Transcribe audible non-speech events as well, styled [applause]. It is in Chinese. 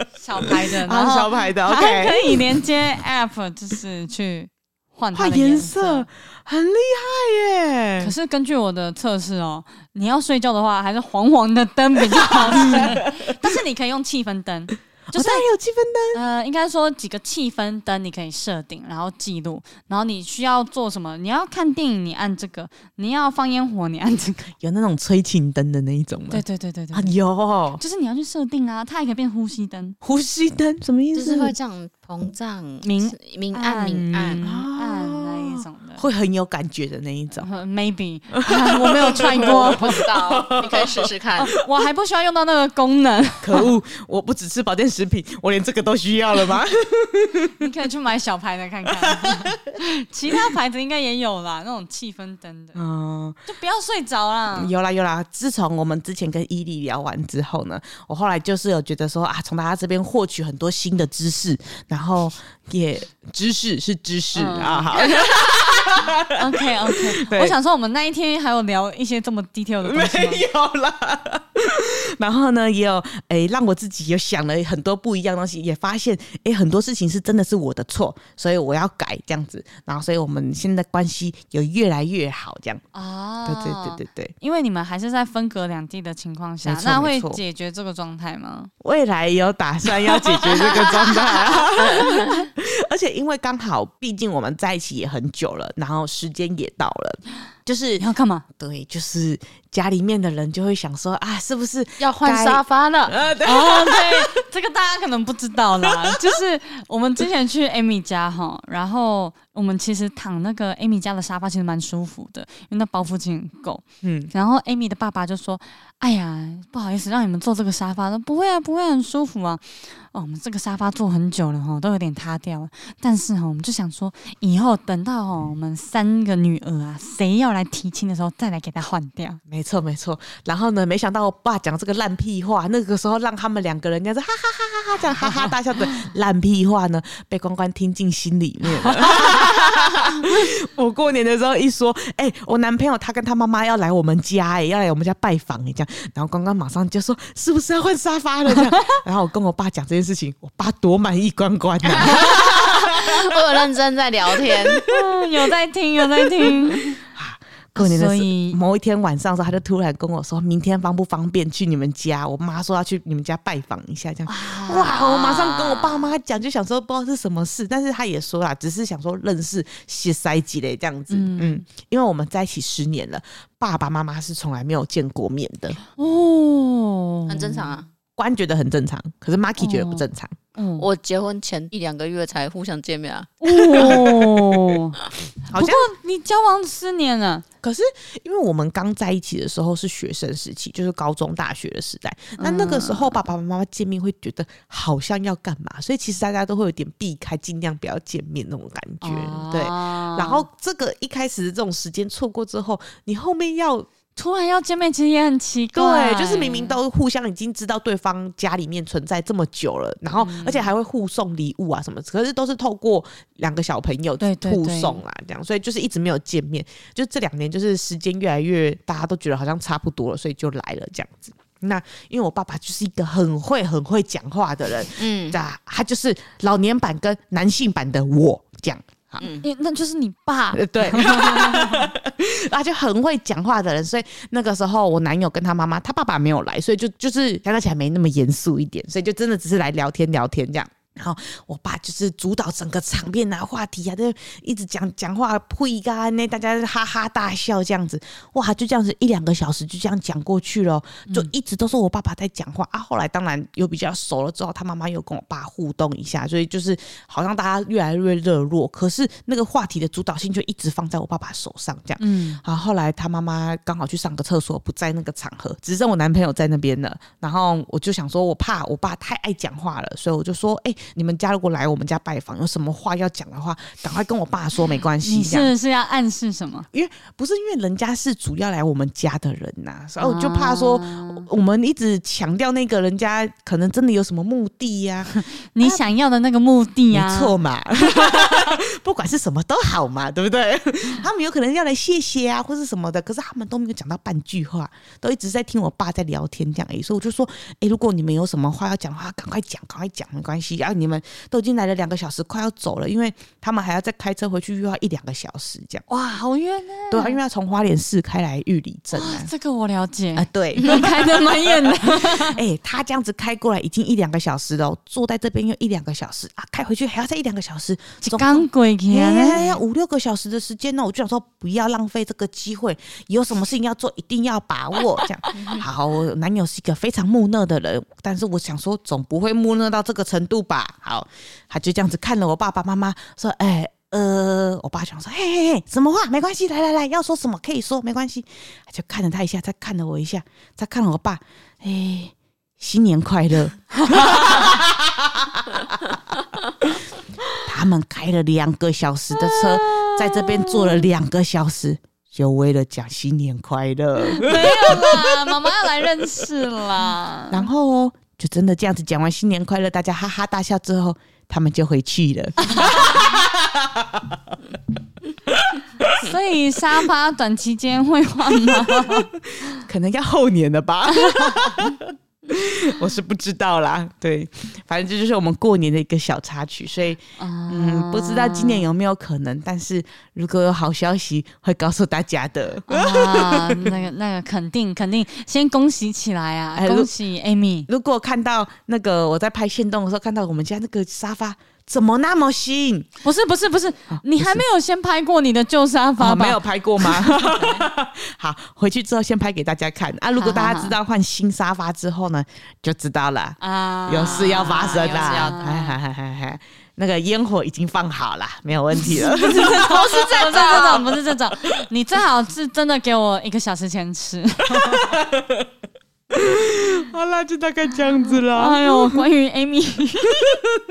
小牌的，然啊，后小牌的它，OK，哦可以连接 App，就是去换它画的颜色色。很厉嗯害可耶。是根据我的测试哦，你要睡觉的话，还是黄黄的灯比较好睡。 [laughs] 但是你可以用气氛灯，就我是当然有气氛灯，呃，应该说几个气氛灯你可以设定，然后记录，然后你需要做什么？你要看电影，你按这个；你要放烟火，你按这个。有那种催情灯的那一种吗？对对对对对啊，有就是你要去设定啊，它也可以变呼吸灯。呼吸灯什么意 [laughs] 就思是？会这样膨胀、明明暗、明暗。哦暗那一种的，会很有感觉的那一种。呃 [laughs] maybe [laughs] 我没有穿过 [laughs] 我，不知道，你可以试试看。 [laughs] 我还不需要用到那个功能，可恶，我不只吃保健食品，我连这个都需要了 [laughs] 吗？ [laughs] 你可以去买小牌的看看， [laughs] 其他牌子应该也有啦，那种气氛灯的，嗯，就不要睡着啦。有啦有啦，自从我们之前跟伊利聊完之后呢，我后来就是有觉得说啊，从大家这边获取很多新的知识，然后也知识是知识、嗯啊，好， OK OK，对我想说我们那一天还有聊一些这么 detail 的东西吗没有啦。 [laughs] 然后呢，也有诶、让我自己有想了很多不一样的东西，也发现诶、很多事情是真的是我的错，所以我要改这样子。然后，所以我们现在关系有越来越好，这样。啊？对对对对对，因为你们还是在分隔两地的情况下没，错那会没错解决这个状态吗？未来有打算要解决这个状态、啊， [laughs] 而且因为刚好，毕竟我们在一起也很久了，然后时间也到了，就是你要干嘛？对，就是家里面的人就会想说啊，是不是 [laughs] 要换该沙发了，呃，对 [laughs] 哦，对，这个大家可能不知道 [laughs] 啦，就是我们之前去 Amy 家哈，然后我们其实躺那个 Amy 家的沙发其实蛮舒服的，因为那包覆性很够。嗯，然后 Amy 的爸爸就说：“哎呀，不好意思，让你们坐这个沙发。”说：“不会啊，不会，很舒服啊。”哦，我们这个沙发坐很久了哈，都有点塌掉了。但是哈，我们就想说，以后等到哦我们三个女儿啊，谁要来提亲的时候，再来给她换掉。没错没错。然后呢，没想到我爸讲这个烂屁话，那个时候让他们两个人这样子哈哈哈哈哈这样哈哈大笑的烂屁话呢，被关关听进心里面了。我过年的时候一说，哎、我男朋友他跟他妈妈要来我们家、哎，要来我们家拜访，哎，这样，然后关关马上就说，是不是要换沙发了？这样， [laughs] 然后我跟我爸讲这件事情，我爸多满意关关啊呐、 [laughs] 我有认真在聊天，嗯， [laughs] 有在听，啊有在 [laughs] 听。过年的所时以某一天晚上的时候，他就突然跟我说：“明天方不方便去你们家？”我妈说要去你们家拜访一下，这样。哇！我马上跟我爸妈讲，就想说不知道是什么事，但是他也说啦，只是想说认识些塞几嘞这样子。嗯因为我们在一起十年了，爸爸妈妈是从来没有见过面的。哦， [laughs] 很正常啊。关觉得很正常，可是 Marky 觉得不正常。嗯。我结婚前一两个月才互相见面啊， [laughs] 哦，好像，你交往四年了，可是因为我们刚在一起的时候是学生时期，就是高中、大学的时代，那那个时候爸爸妈妈见面会觉得好像要干嘛，所以其实大家都会有点避开，尽量不要见面那种感觉。哦对，然后这个一开始的这种时间错过之后，你后面要突然要见面，其实也很奇怪。对，就是明明都互相已经知道对方家里面存在这么久了，然后嗯而且还会互送礼物啊什么，可是都是透过两个小朋友对对互对送啊这样，所以就是一直没有见面。就这两年，就是时间越来越，大家都觉得好像差不多了，所以就来了这样子。那因为我爸爸就是一个很会很会讲话的人，嗯，啊，他就是老年版跟男性版的我这样。好嗯诶，那就是你爸呃，对， [laughs] 他就很会讲话的人，所以那个时候我男友跟他妈妈，他爸爸没有来，所以就就是相较起来没那么严肃一点，所以就真的只是来聊天聊天这样。然后我爸就是主导整个场面啊，话题啊，就一直讲讲话，呸干那大家哈哈大笑这样子，哇，就这样子一两个小时就这样讲过去了，就一直都是我爸爸在讲话、啊。后来当然有比较熟了之后，他妈妈又跟我爸互动一下，所以就是好像大家越来越热络，可是那个话题的主导性就一直放在我爸爸手上这样。嗯，好，后来他妈妈刚好去上个厕所，不在那个场合，只剩我男朋友在那边了。然后我就想说，我怕我爸太爱讲话了，所以我就说，哎、你们家如果来我们家拜访，有什么话要讲的话，赶快跟我爸说，没关系。你这是样不是要暗示什么？因为不是因为人家是主要来我们家的人呐、所以哦我就怕说，哦我们一直强调那个人家可能真的有什么目的呀、你想要的那个目的啊？啊没错嘛， [laughs] 不管是什么都好嘛，对不对？他们有可能要来谢谢啊，或是什么的，可是他们都没有讲到半句话，都一直在听我爸在聊天这样而已。所以我就说，哎，如果你们有什么话要讲的话，赶快讲，赶快讲，没关系。然、后你们都已经来了两个小时，快要走了，因为他们还要再开车回去，又要一两个小时这样。哇，好远呢、对啊，因为要从花莲市开来玉里镇啊。这个我了解啊，，对， [laughs] 你开的蛮 [laughs] 远的。哎、他这样子开过来已经一两个小时了哦，坐在这边又一两个小时啊，开回去还要再一两个小时，总共刚鬼去啊！哎呀，五六个小时的时间呢，我就想说不要浪费这个机会，有什么事情要做一定要把握。这样，好，我男友是一个非常木讷的人，但是我想说总不会木讷到这个程度吧。好，他就这样子看了我爸爸妈妈，说：“哎、呃，我爸想说，嘿嘿嘿，什么话？没关系，来来来，要说什么可以说，没关系。”他就看了他一下，再看了我一下，再看了我爸，哎、新年快乐。他们开了两个小时的车，在这边坐了两个小时，就为了讲新年快乐。没有啦，妈妈要来认识 [laughs] 啦。然后哦，就真的这样子讲完新年快乐，大家哈哈大笑之后，他们就回去了。所以沙发短期间会换吗？可能要后年了吧。我是不知道啦，对，反正这就是我们过年的一个小插曲，所以啊嗯，不知道今年有没有可能，但是如果有好消息会告诉大家的。啊，那个那个肯定肯定，先恭喜起来啊！哎如恭喜 Amy，如果看到那个我在拍线动的时候，看到我们家那个沙发怎么那么新，不是不是不是，你还没有先拍过你的旧沙发啊，吧？没有拍过吗？ [laughs] 好，回去之后先拍给大家看啊。如果大家知道换新沙发之后呢，就知道了。啊，有事要发生哎有事要啦！嗨嗨嗨嗨嗨，那个烟火已经放好了，没有问题了。不是这种，不是这种，不是这种，你最好是真的给我一个小时前吃。 [laughs] 好啦，就大概这样子啦。哎呦，关于 Amy， [laughs]